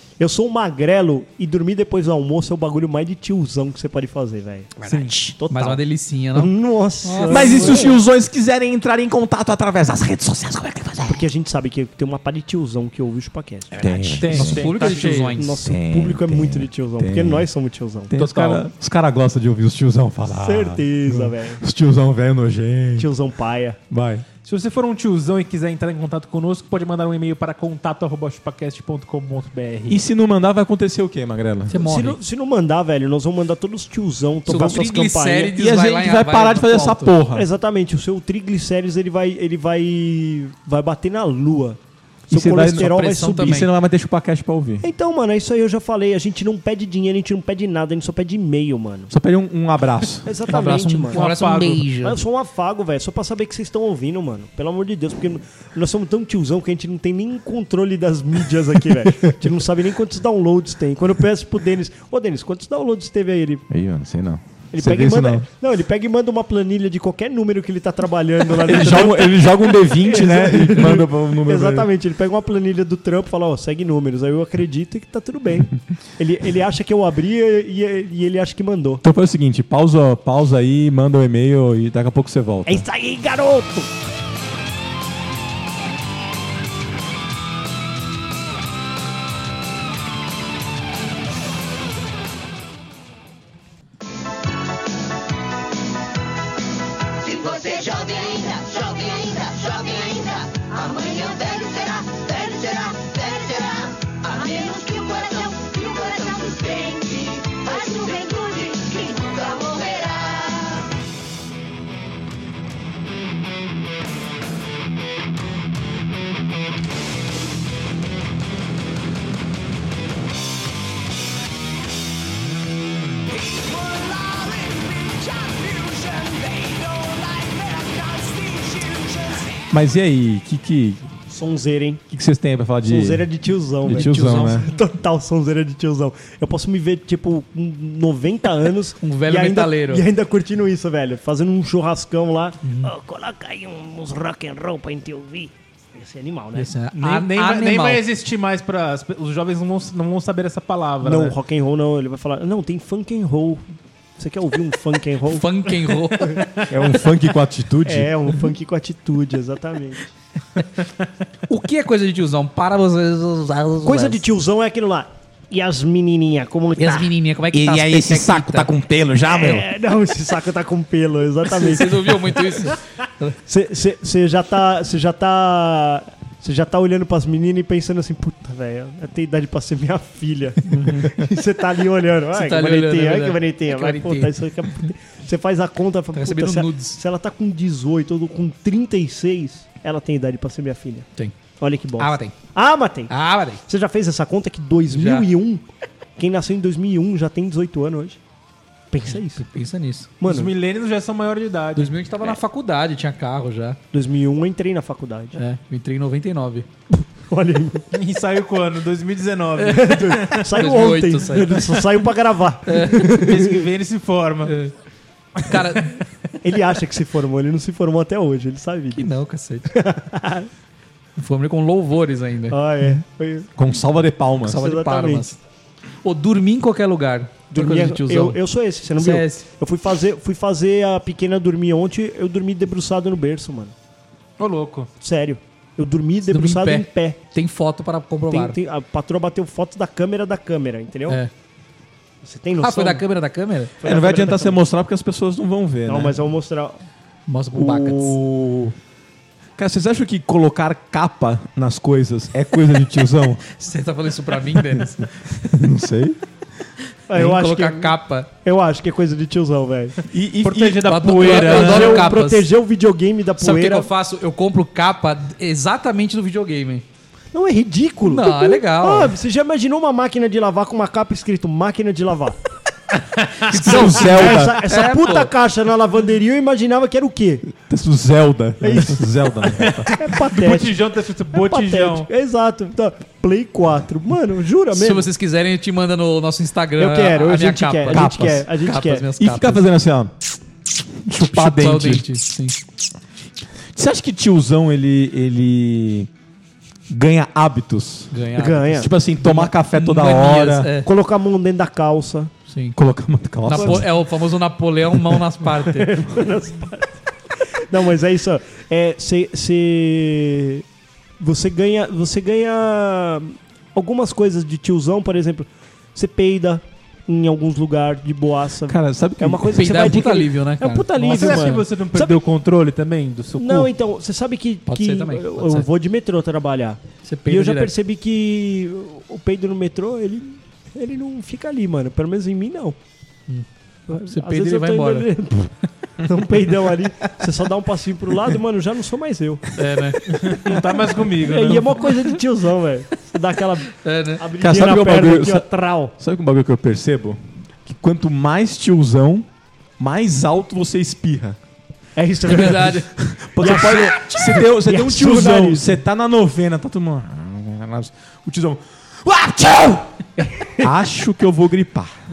Eu sou um magrelo e dormir depois do almoço é o bagulho mais de tiozão que você pode fazer, velho. Sim, total. Hum, Mas é uma delicinha, não? Nossa. Mas e se os tiozões quiserem entrar em contato através das redes sociais, como é que vai fazer? Porque a gente sabe que tem uma pá de tiozão que ouve o chupacast. Tem. Nosso público é de cheio. tiozões. Nosso Tem, público é tem, muito de tiozão, tem. porque nós somos tiozão. Tem os Total. caras cara gostam de ouvir os tiozão falar. Certeza, velho. Os tiozão velho nojento. Tiozão paia. Vai. Se você for um tiozão e quiser entrar em contato conosco, pode mandar um e-mail para contato.chupacast.com.br. E se não mandar, vai acontecer o quê, Magrela? Você Se morre. não, se não mandar, velho, nós vamos mandar todos os tiozão tocar Seu suas campainhas. triglicérides E a gente lá em- vai parar de fazer pro essa alto. porra. Exatamente, o seu triglicérides ele vai, ele vai, vai bater na lua. E Seu você vai- colesterol sua vai pressão subir. E você não vai mais ter chupacast pra ouvir. Então, mano, é isso aí eu já falei. A gente não pede dinheiro, a gente não pede nada, a gente só pede e-mail, mano. Só pede um, um abraço. Exatamente, um, mano. um abraço, um Afago. beijo. Mas eu sou um afago, velho. Só pra saber que vocês estão ouvindo, mano. Pelo amor de Deus, porque nós somos tão tiozão que a gente não tem nem controle das mídias aqui, velho. A gente não sabe nem quantos downloads tem. Quando eu peço pro Denis, ô Denis, quantos downloads teve aí? Ele, Aí, eu não sei não. ele Você pega e vê isso manda. não? Não. ele pega e manda uma planilha de qualquer número que ele tá trabalhando lá Ele dentro. joga, ele joga um D20, né? E manda o número. né? pra ele. Exatamente, ele pega uma planilha do trampo e fala, ó, segue números. Aí eu acredito que tá tudo bem. ele, ele acha que eu abri e, e ele acha que mandou. Então foi o seguinte, pausa, pausa aí, manda o e-mail e daqui a pouco você volta. É isso aí, garoto! Se você é jovem ainda, jovem ainda, jovem ainda, amanhã velho será, velho será, velho será. A menos que o coração, que o coração sustente, a juventude um que nunca morrerá. Mas e aí, o que, que, Sonzeira, hein? que, que vocês têm pra falar de... Sonzeira de tiozão, de velho. tiozão, né? Total sonzeira de tiozão. Eu posso me ver, tipo, com 90 anos. Um velho e ainda, metaleiro. Uhum. E ainda curtindo isso, velho. Fazendo um churrascão lá. Ó, coloca aí um- uns rock and roll pra gente ouvir. Esse é animal, né? Esse é Nem, nem, vai- animal. nem vai existir mais para os jovens não vão, não vão saber essa palavra. Não, né? rock and roll não. Ele vai falar, não, tem funk and roll. Você quer ouvir um funk and roll? Funk and roll. É um funk com atitude? É, um funk com atitude, exatamente. o que é coisa de tiozão? Para vocês usar os Coisa de tiozão é aquilo lá. E as menininhas, como E tá? as menininhas, como é que tá as petequitas? com pelo já, É, não, esse saco tá com pelo, exatamente. Vocês ouviram muito isso? Você já tá. Você já tá. Você já tá olhando pras meninas e pensando assim, puta, velho, eu tenho idade pra ser minha filha. e você tá ali olhando, Você ai, tá que ali olhando, é bonitinha, ai, que verdade. bonitinha. Que Vai, puta, bonitinha. isso aqui é- Você faz a conta, fala, puta, recebendo se, ela- nudes. se ela tá com 18 ou com 36, ela tem idade pra ser minha filha. Tem. Olha que bosta. Ah, mas tem. Ah, mas tem. Ah, mas tem. Você já fez essa conta que 2001, quem nasceu em 2001 já tem 18 anos hoje? É. Pensa isso. Pensa nisso. É. Os Mano, milênios já são maior de idade. 2000 a gente tava na faculdade, tinha carro já. 2001 eu entrei na faculdade. É, eu entrei em 99. Olha aí. E saiu quando? 2019. É. Saiu 2008 ontem. saiu. Só saiu pra gravar. Mês que vem ele se forma. É. Cara, Ele acha que se formou, ele não se formou até hoje, ele sabe. que não, cacete. Fomos com louvores ainda. Ah, é. Foi- Com salva de palmas. Salva de exatamente. palmas. Ou dormir em qualquer lugar. Outra coisa Dormia- de tiozão. é- eu, eu sou esse, você não Você viu? é esse. Eu fui fazer, fui fazer a pequena dormir ontem, eu dormi debruçado no berço, mano. Ô, louco. Sério. Eu dormi dormiu em debruçado pé. em pé. Tem foto para comprovar. Tem- tem- a patroa bateu foto da câmera da câmera, entendeu? É. Você tem noção? Ah, foi da câmera da câmera? Foi É, da não vai câmera da adiantar você mostrar porque as pessoas não vão ver, Não, né? mas eu vou mostrar. Mostra pro Bacats. O- Cara, vocês acham que colocar capa nas coisas é coisa de tiozão? Você tá falando isso pra mim, Denis? não sei. Ah, eu, Tem acho que, colocar capa. eu acho que é coisa de tiozão, velho. E, e- Proteger da Adoro- poeira. eu adoro Proteger o- capas. Proteger o videogame da Sabe o que, que poeira. eu faço? Eu compro capa exatamente do videogame. Não, é ridículo. Não, é legal. Ah, você já imaginou uma máquina de lavar com uma capa escrito máquina de lavar? e o é um Zelda. Essa, essa É, puta pô. caixa na lavanderia eu imaginava que era o quê? Texto Zelda. É isso. Zelda. na capa. É patético. Botijão tá escrito É botijão. patético. Exato. Então, Play 4. Mano, jura Se É mesmo? vocês quiserem, eu te mando no nosso Instagram. Eu quero, a a minha gente capa. quer, a gente Capas. quer, a gente Capas, quer. minhas E capas. ficar fazendo assim, ó. Chupar, Chupar dente. o dente, sim. Você acha que tiozão, ele, ele ganha hábitos? Ganhar. Ganha. Tipo assim, tomar café toda Manias, hora. é, Colocar a mão dentro da calça. sim. Colocar uma calça. Napo- é o famoso Napoleão mão nas partes. Não, mas é isso. ó. É, cê, cê- Você ganha. Você ganha algumas coisas de tiozão, por exemplo. Você peida em alguns lugares de boaça. Cara, sabe que é uma coisa que você Peidar vai é um puta adquirir. alívio, né, É um cara? puta Nossa, alívio, Você acha que mano. você não perdeu o controle também do seu Não, cu? então, você sabe que, Pode que ser também, eu, pode eu ser. vou de metrô trabalhar. Você E peida eu já direto. percebi que o peido no metrô, ele, ele não fica ali, mano. Pelo menos em mim, não. Hum. Você Às peida e vezes ele eu vai tô embora. indo- Dá um peidão ali, você só dá um passinho pro lado, mano, já não sou mais eu. É, né? Não tá mais comigo, E aí é né? uma coisa de tiozão, velho. Você dá aquela É, né? abridinha Cara, sabe na que é um perna bagulho- aqui, ó, sa- trau. Sabe que um bagulho que eu percebo? Que quanto mais tiozão, mais alto você espirra. É isso, É verdade. Você pode. Você deu, você E deu um assura o tiozão, nariz. você tá na novena, tá tomando. O tiozão. "Ah, "Uá, tio!" Acho que eu vou gripar.